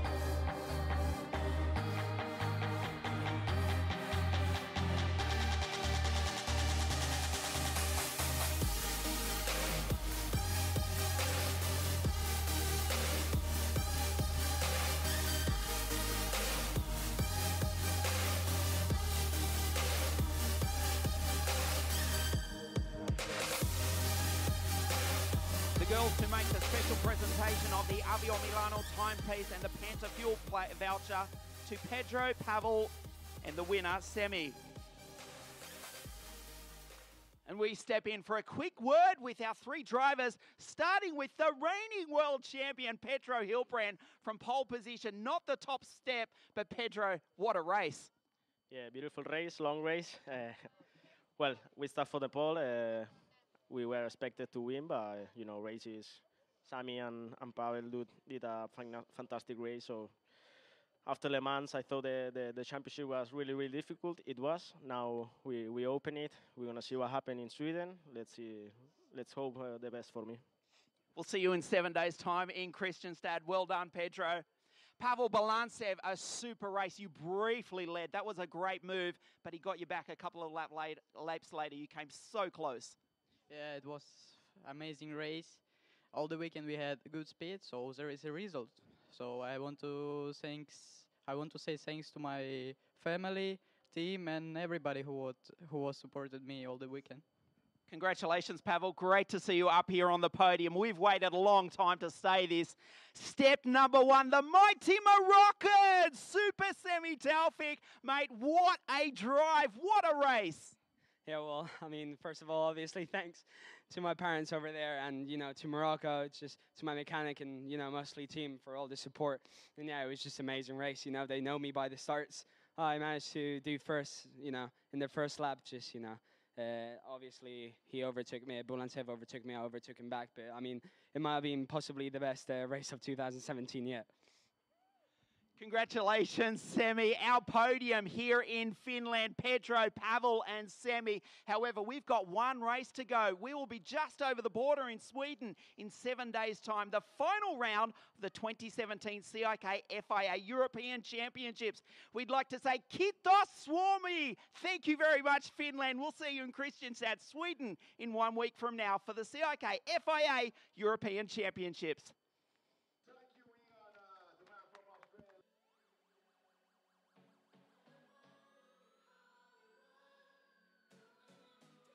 The Avio Milano timepiece and the Panta Fuel voucher to Pedro, Pavel, and the winner, Sami. And we step in for a quick word with our three drivers, starting with the reigning world champion, Pedro Hiltbrand, from pole position. Not the top step, but Pedro, what a race. Yeah, beautiful race, long race. Uh, well, we start for the pole. Uh, we were expected to win, but uh, you know, races. Sami and, and Pavel did, did a fantastic race. So after Le Mans, I thought the, the, the championship was really, really difficult. It was. Now we, we open it. We're gonna see what happens in Sweden. Let's see. Let's hope uh, the best for me. We'll see you in seven days' time in Kristianstad. Well done, Pedro. Pavel Bulantsev, a super race. You briefly led. That was a great move, but he got you back a couple of lap late, laps later. You came so close. Yeah, it was amazing race. All the weekend we had good speed, so there is a result. So I want to thanks. I want to say thanks to my family, team, and everybody who was who was supported me all the weekend. Congratulations, Pavel. Great to see you up here on the podium. We've waited a long time to say this. Step number one, the mighty Moroccan Super Sami Taoufik. Mate, what a drive. What a race. Yeah, well, I mean, first of all, obviously, thanks to my parents over there, and you know, to Morocco, it's just to my mechanic and you know, mostly team for all the support. And yeah, it was just amazing race. You know, they know me by the starts. I managed to do first, you know, in the first lap, just you know, Uh, obviously, he overtook me. Bulantsev overtook me. I overtook him back. But I mean, it might have been possibly the best uh, race of 2017 yet. Congratulations, Sami. Our podium here in Finland, Pedro, Pavel, and Sami. However, we've got one race to go. We will be just over the border in Sweden in seven days' time. The final round of the 2017 CIK FIA European Championships. We'd like to say Kiitos Suomi. Thank you very much, Finland. We'll see you in Kristianstad, Sweden in one week from now for the CIK FIA European Championships.